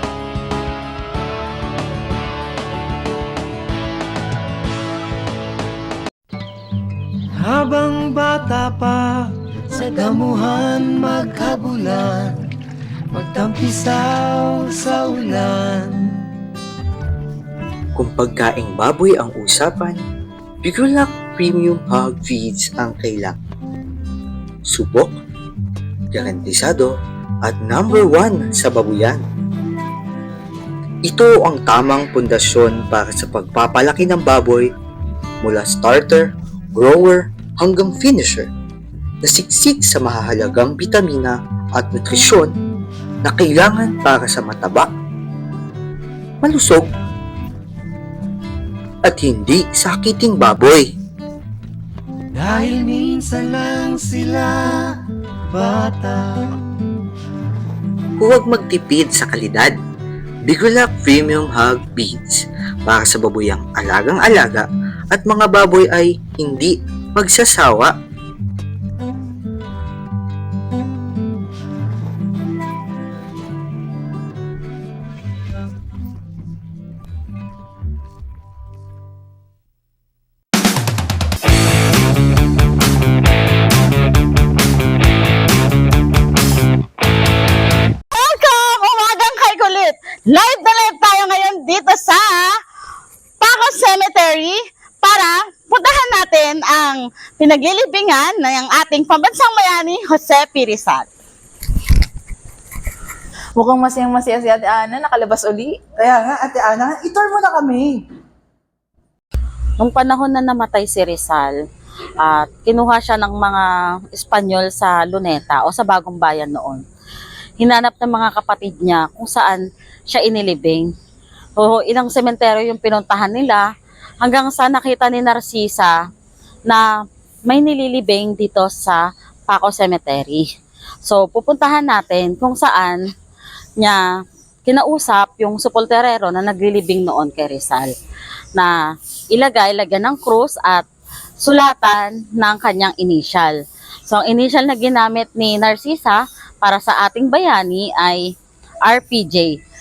Habang bata pa, sa damuhan magkabulan, magtampisaw sa ulan. Kung pagkaing baboy ang usapan, Bigulac Premium Hog Feeds ang kailang. Subok, garantisado, at number one sa babuyan. Ito ang tamang pundasyon para sa pagpapalaki ng baboy mula starter, grower, hanggang finisher na siksik sa mahahalagang bitamina at nutrisyon na kailangan para sa mataba, malusog, at hindi sakiting baboy. Dahil minsan lang sila bata. Huwag magtipid sa kalidad. Bigulac Premium Hog Beans para sa baboyang alagang-alaga at mga baboy ay hindi magsasawa. Dito sa Paco Cemetery para puntahan natin ang pinaglilibingan ng ating pambansang mayani, Jose Pirizal. Mukhang masayang masaya si Ate Ana, nakalabas uli. Kaya nga, Ate Ana, itour mo na kami. Nung panahon na namatay si Rizal, at kinuha siya ng mga Espanyol sa Luneta o sa Bagong Bayan noon. Hinanap ng mga kapatid niya kung saan siya inilibing. O ilang sementeryo yung pinuntahan nila hanggang sa nakita ni Narcisa na may nililibing dito sa Paco Cemetery. So pupuntahan natin kung saan niya kinausap yung supolterero na naglilibing noon kay Rizal na ilagay, lagyan ng krus at sulatan ng kanyang initial. So, ang initial na ginamit ni Narcisa para sa ating bayani ay RPJ.